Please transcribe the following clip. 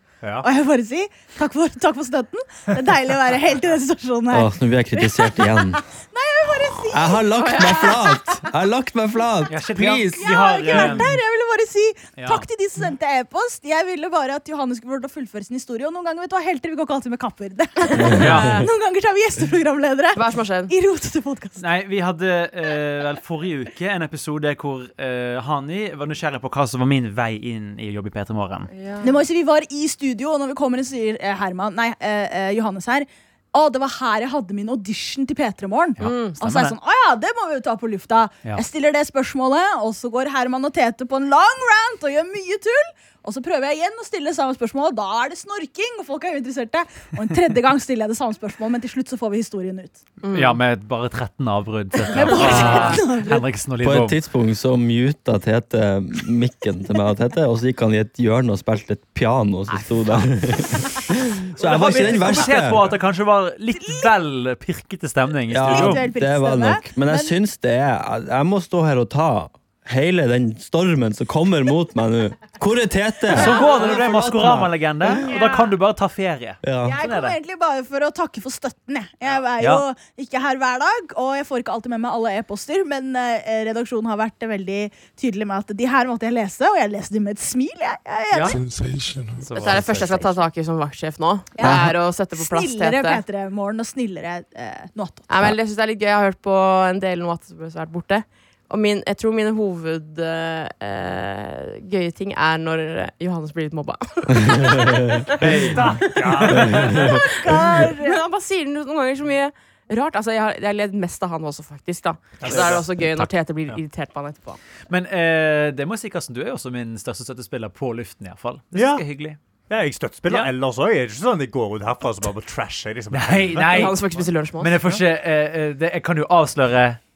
Ja. Og jeg vil bare si takk for, takk for støtten. Det er deilig å være helt i denne situasjonen her. Åh, nå blir jeg kritisert igjen. Jeg har lagt meg flat! Jeg har lagt meg flat! Ja, shit, vi har- Please! vi har, ikke vært eh, der. Jeg ville bare si Ja. takk til de som sendte e-post. Jeg ville bare at Johanne skulle få lov til å fullføre sin historie. Og noen ganger vet du hva, helter vi går ikke alltid med kapper. Det. Ja. Noen ganger så er vi gjesteprogramledere Hva er det som har skjedd? i rotete podkast. Nei, vi hadde eh, vel forrige uke en episode hvor eh, Hani var nysgjerrig på hva som var min vei inn i å jobbe i P3 Morgen. Det må jo si vi var i studio, og når vi kommer inn, så sier eh, Herman Nei, eh, eh, Johannes her. Å, det var her jeg hadde min audition til P3 Morgen. Ja, Og så er jeg stemmer det. sånn, å ja, det må vi jo ta på lufta. Ja. Jeg stiller det spørsmålet, og så går Herman og Tete på en lang rant og gjør mye tull. Og så prøver jeg igjen å stille det samme spørsmålet, og da er det snorking. Og folk er uinteresserte. Og en tredje gang stiller jeg det samme spørsmålet, men til slutt så får vi historien ut. Ja, med bare 13 avbrudd. cirka. Mm. bare 13 avbrudd. Henriksen og På et Lidbom. tidspunkt så muta Tete mikken til meg og Tete, og så gikk han i et hjørne og spilte et piano som sto der. Så jeg var ikke den verste. Kommentert på at det kanskje var litt vel pirkete stemning i Litt studio. vel det var prisstemme, nok. Men jeg men- syns det er Jeg må stå her og ta hele den stormen som kommer mot meg nå. Hvor er Tete? eh, Så går det når du er Maskorama-legende, og da kan du bare ta ferie. Ja. Jeg Sånn er kom det. egentlig bare for å takke for støtten. Jeg, jeg er jo Ja. ikke her hver dag, og jeg får ikke alltid med meg alle e-poster, men eh, redaksjonen har vært veldig tydelig med at de her måtte jeg lese, og jeg leser de med et smil. Jeg, jeg, jeg, Ja. Så det er det første jeg skal ta tak i som vaktsjef nå. Det Ja. er å sette på plass Snillere Tete. P3-morgen og snillere eh, Nåttot. Nei, men jeg synes det er litt gøy. Jeg har hørt på en del nå at det har vært borte. Og min, jeg tror mine hovedgøye eh, gøye ting er når Johannes blir litt mobba. Men han bare sier noen ganger så mye rart. Altså, jeg har, jeg har ledd mest av han også, faktisk. Da. Så da er det også gøy når Tete blir irritert på han etterpå. Men eh, det må jeg si, Karsten, du er jo også min største støttespiller på luften, iallfall. Det synes Ja. jeg er hyggelig. Ja, jeg støttspiller Ja. ellers òg. Det er ikke sånn at jeg går ut herfra og så bare trasher. Liksom. Nei, nei. Johannes får ikke spise lunsj med Men oss. jeg får ikke eh, eh, det, Jeg kan jo avsløre